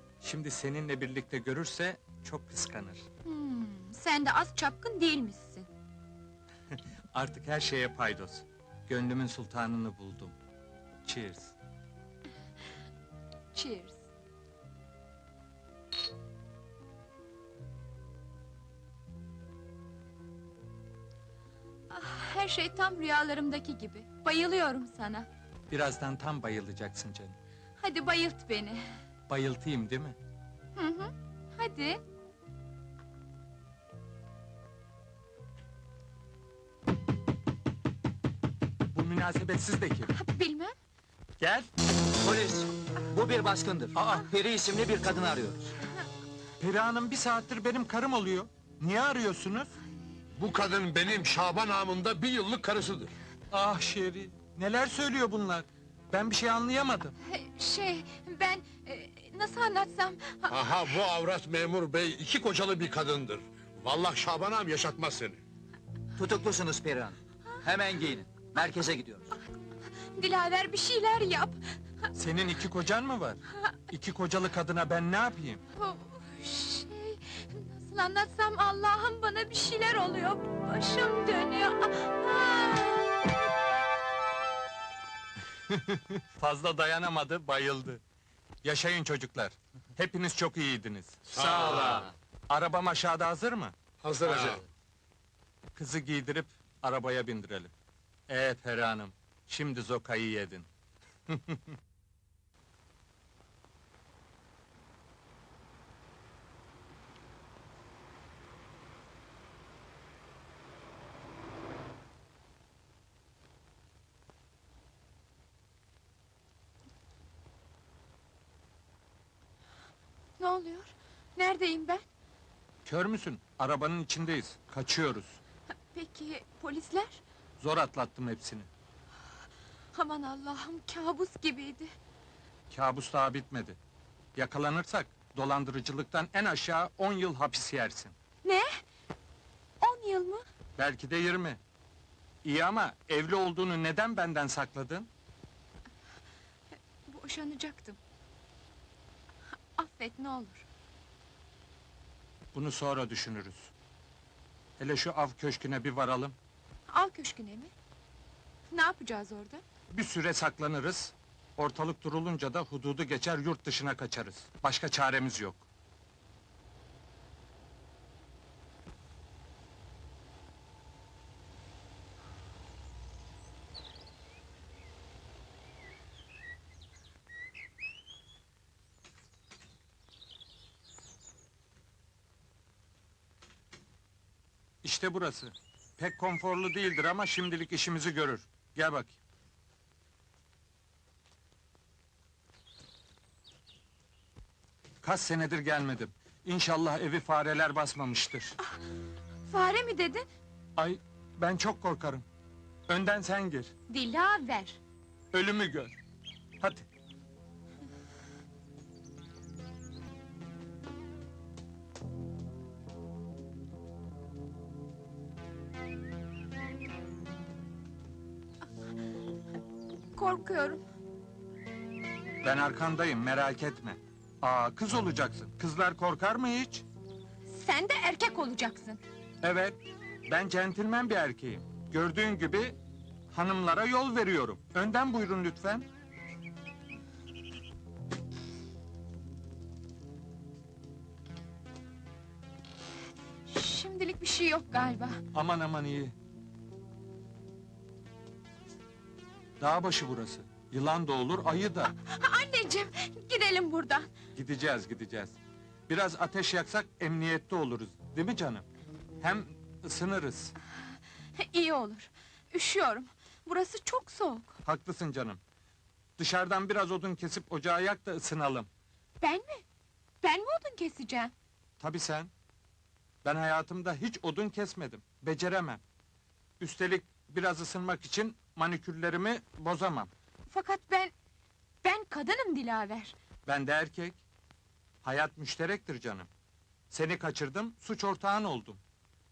Şimdi seninle birlikte görürse çok kıskanır. Hmm, sen de az çapkın değilmişsin. Artık her şeye paydos. Gönlümün sultanını buldum. Cheers. Cheers. Ah, her şey tam rüyalarımdaki gibi. Bayılıyorum sana. Birazdan tam bayılacaksın canım. Hadi bayılt beni. Bayıltayım değil mi? Hı hı. Hadi. Bu münasebetsiz de kim? Bilmem. Gel. Polis, bu bir baskındır. Aa! Peri isimli bir kadın arıyoruz. Peri Hanım bir saattir benim karım oluyor. Niye arıyorsunuz? Bu kadın benim Şaban ağamında bir yıllık karısıdır. Ah Şeri, neler söylüyor bunlar? Ben bir şey anlayamadım. Şey, ben e, nasıl anlatsam... Ha, Aha bu avrat memur bey iki kocalı bir kadındır. Vallahi Şaban ağam yaşatmaz seni. Tutuklusunuz Peri Hanım. Hemen giyinin. Merkeze gidiyoruz. Dilaver bir şeyler yap. Senin iki kocan mı var? İki kocalı kadına ben ne yapayım? Nasıl anlatsam Allah'ım bana bir şeyler oluyor. Başım dönüyor. Ah! Fazla dayanamadı, bayıldı. Yaşayın çocuklar. Hepiniz çok iyiydiniz. Sağ ol. Arabam aşağıda hazır mı? Hazır hacı. Kızı giydirip arabaya bindirelim. Ee Peri Hanım, şimdi zokayı yedin. oluyor? Neredeyim ben? Kör müsün? Arabanın içindeyiz. Kaçıyoruz. Peki polisler? Zor atlattım hepsini. Aman Allah'ım kabus gibiydi. Kabus daha bitmedi. Yakalanırsak dolandırıcılıktan en aşağı 10 yıl hapis yersin. Ne? On yıl mı? Belki de 20. İyi ama evli olduğunu neden benden sakladın? Boşanacaktım. Affet ne olur. Bunu sonra düşünürüz. Hele şu av köşküne bir varalım. Al köşküne mi? Ne yapacağız orada? Bir süre saklanırız. Ortalık durulunca da hududu geçer yurt dışına kaçarız. Başka çaremiz yok. İşte burası. Pek konforlu değildir ama şimdilik işimizi görür. Gel bakayım. Kaç senedir gelmedim. İnşallah evi fareler basmamıştır. Fare mi dedin? Ay, ben çok korkarım. Önden sen gir. Dilaver. Ölümü gör. Hadi. Korkuyorum. Ben arkandayım, merak etme. Aa, kız olacaksın. Kızlar korkar mı hiç? Sen de erkek olacaksın. Evet, ben centilmen bir erkeğim. Gördüğün gibi hanımlara yol veriyorum. Önden buyurun lütfen. Şimdilik bir şey yok galiba. Aman aman iyi. Dağ başı burası. Yılan da olur, ayı da. Anneciğim, gidelim buradan. Gideceğiz, gideceğiz. Biraz ateş yaksak emniyette oluruz, değil mi canım? Hem ısınırız. İyi olur. Üşüyorum. Burası çok soğuk. Haklısın canım. Dışarıdan biraz odun kesip ocağı yak da ısınalım. Ben mi? Ben mi odun keseceğim? Tabii sen. Ben hayatımda hiç odun kesmedim. Beceremem. Üstelik biraz ısınmak için manikürlerimi bozamam. Fakat ben... Ben kadınım Dilaver. Ben de erkek. Hayat müşterektir canım. Seni kaçırdım, suç ortağın oldum.